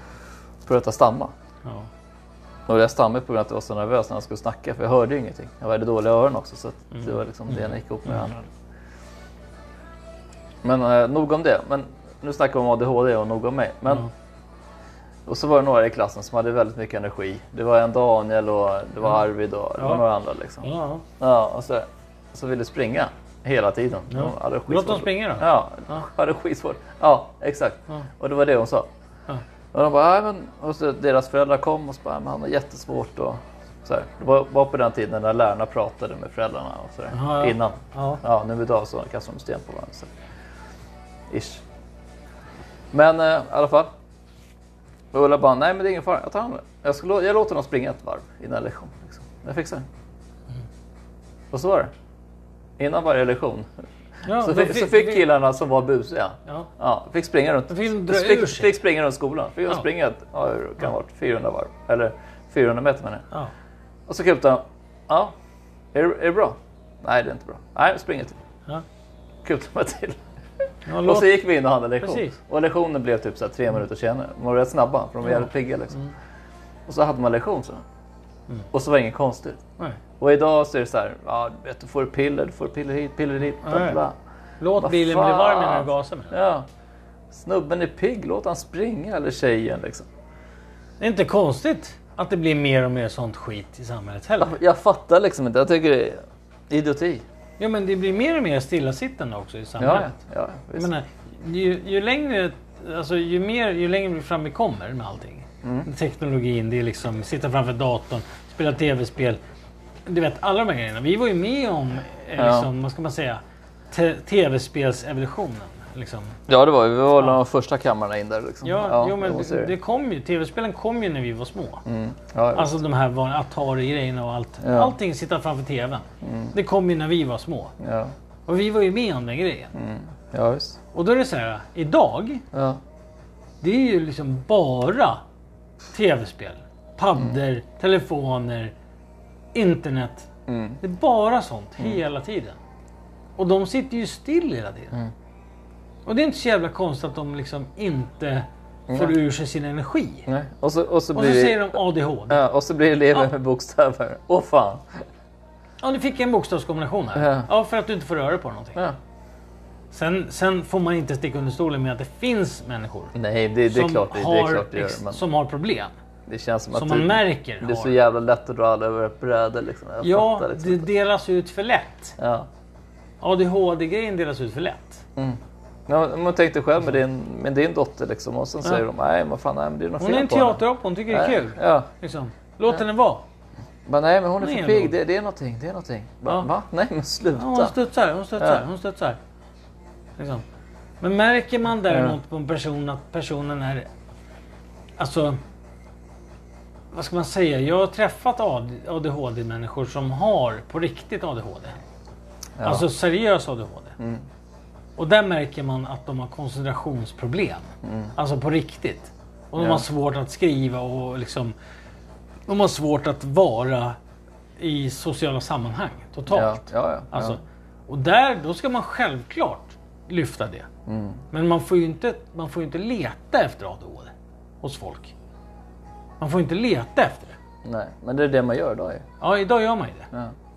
För att stamma. Ja. Och jag stammade på grund av att jag var så nervös när jag skulle snacka för jag hörde ju ingenting. Jag hade dåliga öron också så att det var liksom det ena gick ihop med Mm. det andra. Men eh, nog om det. Men nu snackar vi om ADHD och nog om mig. Men, Ja. Och så var det några i klassen som hade väldigt mycket energi. Det var en Daniel och det var Arvid och det var Ja. några andra. Liksom. Ja. Ja, och så, så ville springa hela tiden. Ja. De hade Låt skitsvårt. dem springa då. Ja, Ja. hade skitsvårt. Ja, exakt. Ja. Och det var det hon sa. Ja. Och, de bara, "Nej, men... och så deras föräldrar kom och så bara, "Nej, men han har jättesvårt. Och... Så här. Det var, var på den tiden när lärarna pratade med föräldrarna och så där. Jaha, ja. innan. Ja. Ja, nu idag så kastar de sten på varandra. Så. Ish. Men eh, i alla fall. Och Ulla bara, nej men det är ingen fara, jag tar hand om det. Jag, skulle, jag låter dem springa ett varv innan lektion. Liksom. Jag fixar det. Mm. Och så var det. Innan varje lektion. Ja, så, då fick, så fick killarna som var busiga, Ja. ja, fick springa runt, fick de dra ur fick, sig. fick springa runt skolan. Fick de Ja. springa ett, ja, det kan ha varit 400 varv. Eller 400 meter menar jag. Ja. Och så kutade han. Ja, är det, är det bra? Nej, det är inte bra. Nej, spring inte. Ja. Kutade mig till. Ja, Och låt, så gick vi in och hade en lektion. Precis. Mm. Och lektionen blev typ så här tre minuter senare. De var rätt snabba, för de var jävligt pigga liksom. Och så hade man lektion så. Mm. Och så var det inget konstigt. nej. Och idag så är det så här, ja, du vet, du får piller, du får piller hit, piller dit. Bla, bla, Nej. bla. låt Vad bilen bli fan. varm innan du gasar med den. Ja. Snubben är pigg, låt han springa, eller tjejen liksom. Det är inte konstigt att det blir mer och mer sånt skit i samhället heller. Jag, jag fattar liksom inte, jag tycker det är idioti. Ja, men det blir mer och mer stillasittande också i Ja, samhället. ja, ja, Jag visst. menar, ju, ju längre, alltså ju mer, ju längre fram vi kommer med allting. Mm. Teknologin, det är liksom sitta framför datorn, spela tv-spel. Du vet, alla de här grejerna. Vi var ju med om, eh, Ja. liksom, vad ska man säga, te- tv-spelsevolutionen. Liksom. Ja det var vi. Vi var väl de första kamrarna in där liksom. Ja, jo, men måste det, jag ju. det kom ju, tv-spelen kom ju när vi var små. Mm. Ja, ja. Alltså de här van- Atari-grejerna och allt. Ja. Mm. Allting sitta framför tvn. Det kom ju när vi var små. ja. Och vi var ju med om den grejen. Mm. ja visst. Och då är det så här, idag Ja. Det är ju liksom bara tv-spel, paddor, telefoner, internet. Mm. Det är bara sånt hela tiden. Och de sitter ju still hela tiden. Mm. Och det är inte så jävla konstigt att de liksom inte får ur sig sin energi. Nej. Och så, och så Och så blir säger Mm. det... de ADHD. Ja, och så blir det elever Ja. med bokstäver. Åh fan! Ja, nu fick jag en bokstavskombination Ja. här. Ja, för att du inte får röra på någonting. Ja. Sen, sen får man inte sticka under stolen med att det finns människor Nej, det, det är som klart det, det, är har klart det gör. ex- Men som har problem. det känns som att Som du, man märker det är så har. jävla lätt att dra alla över ett bräde liksom. Jag Ja, fattar liksom. det inte. delas ut för lätt. Ja. ADHD-grejen delas ut för lätt. Ja, men tänk dig själv med din, med din dotter liksom och sen säger de nej, vad fan, nej, men det är något Hon fel är en på henne." teaterapa, hon tycker det är Nej, kul. Ja. Liksom. Låt henne vara. Bara, nej, men hon är Nej, för men- pigg. Det, det är någonting. Det är någonting. Bara, Ja. Va? Nej, men sluta. Ja, alltså, hon studsar, hon studsar, Ja. hon studsar. Liksom. Men märker man däremot på en person att personen är... Alltså... Vad ska man säga? Jag har träffat ADHD-människor som har på riktigt ADHD. Alltså seriös ADHD. Mm. Och där märker man att de har koncentrationsproblem. Mm. Alltså på riktigt. Och de har svårt att skriva och liksom... De har svårt att vara i sociala sammanhang totalt. ja, ja, ja, Alltså, Och där, då ska man självklart lyfta det. Mm. Men man får ju inte, man får ju inte leta efter ADHD hos folk. Man får inte leta efter det. Nej, men det är det man gör idag ju. Ja, idag gör man ju det. Ja.